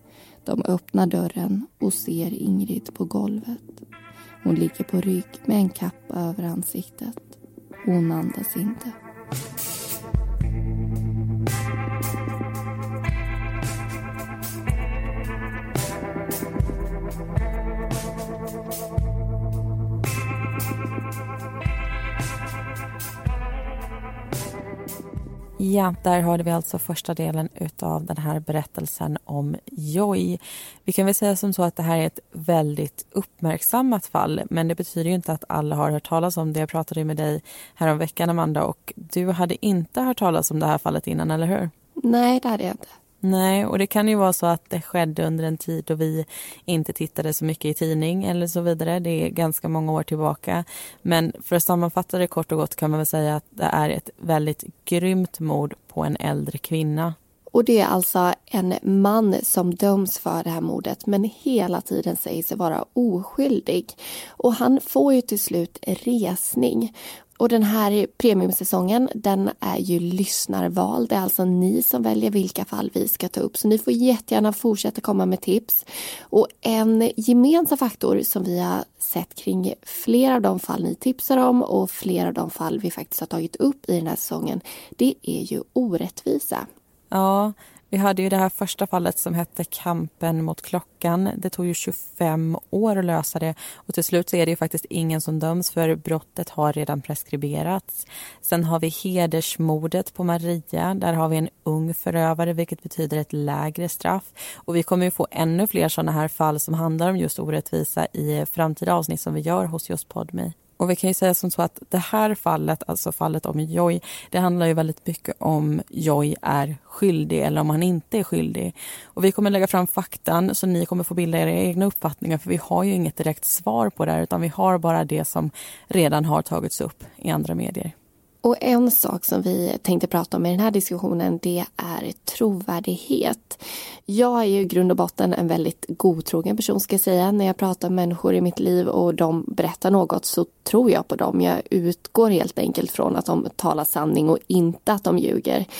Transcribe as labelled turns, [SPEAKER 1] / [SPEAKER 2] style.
[SPEAKER 1] De öppnar dörren och ser Ingrid på golvet. Hon ligger på rygg med en kappa över ansiktet. Hon andas inte.
[SPEAKER 2] Ja, där hörde vi alltså första delen av den här berättelsen om Joy. Vi kan väl säga som så att det här är ett väldigt uppmärksammat fall men det betyder ju inte att alla har hört talas om det. Jag pratade med dig häromveckan, Amanda och du hade inte hört talas om det här fallet innan, eller hur?
[SPEAKER 1] Nej, det hade jag inte.
[SPEAKER 2] Nej, och det kan ju vara så att det skedde under en tid då vi inte tittade så mycket i tidning eller så vidare. Det är ganska många år tillbaka. Men för att sammanfatta det kort och gott kan man väl säga att det är ett väldigt grymt mord på en äldre kvinna.
[SPEAKER 1] Och det är alltså en man som döms för det här mordet men hela tiden säger sig vara oskyldig. Och han får ju till slut resning. Och den här premiumsäsongen den är ju lyssnarval. Det är alltså ni som väljer vilka fall vi ska ta upp. Så ni får jättegärna fortsätta komma med tips. Och en gemensam faktor som vi har sett kring flera av de fall ni tipsar om och flera av de fall vi faktiskt har tagit upp i den här säsongen, det är ju orättvisa.
[SPEAKER 2] Ja, vi hade ju det här första fallet som hette Kampen mot klockan. Det tog ju 25 år att lösa det och till slut så är det ju faktiskt ingen som döms för brottet har redan preskriberats. Sen har vi hedersmordet på Maria. Där har vi en ung förövare vilket betyder ett lägre straff. Och vi kommer ju få ännu fler sådana här fall som handlar om just orättvisa i framtida avsnitt som vi gör hos just Podmi. Och vi kan ju säga som så att det här fallet, alltså fallet om Joy, det handlar ju väldigt mycket om Joy är skyldig eller om han inte är skyldig. Och vi kommer lägga fram faktan så ni kommer få bilda era egna uppfattningar för vi har ju inget direkt svar på det här utan vi har bara det som redan har tagits upp i andra medier.
[SPEAKER 1] Och en sak som vi tänkte prata om i den här diskussionen det är trovärdighet. Jag är ju i grund och botten en väldigt godtrogen person ska jag säga. När jag pratar med människor i mitt liv och de berättar något så tror jag på dem. Jag utgår helt enkelt från att de talar sanning och inte att de ljuger.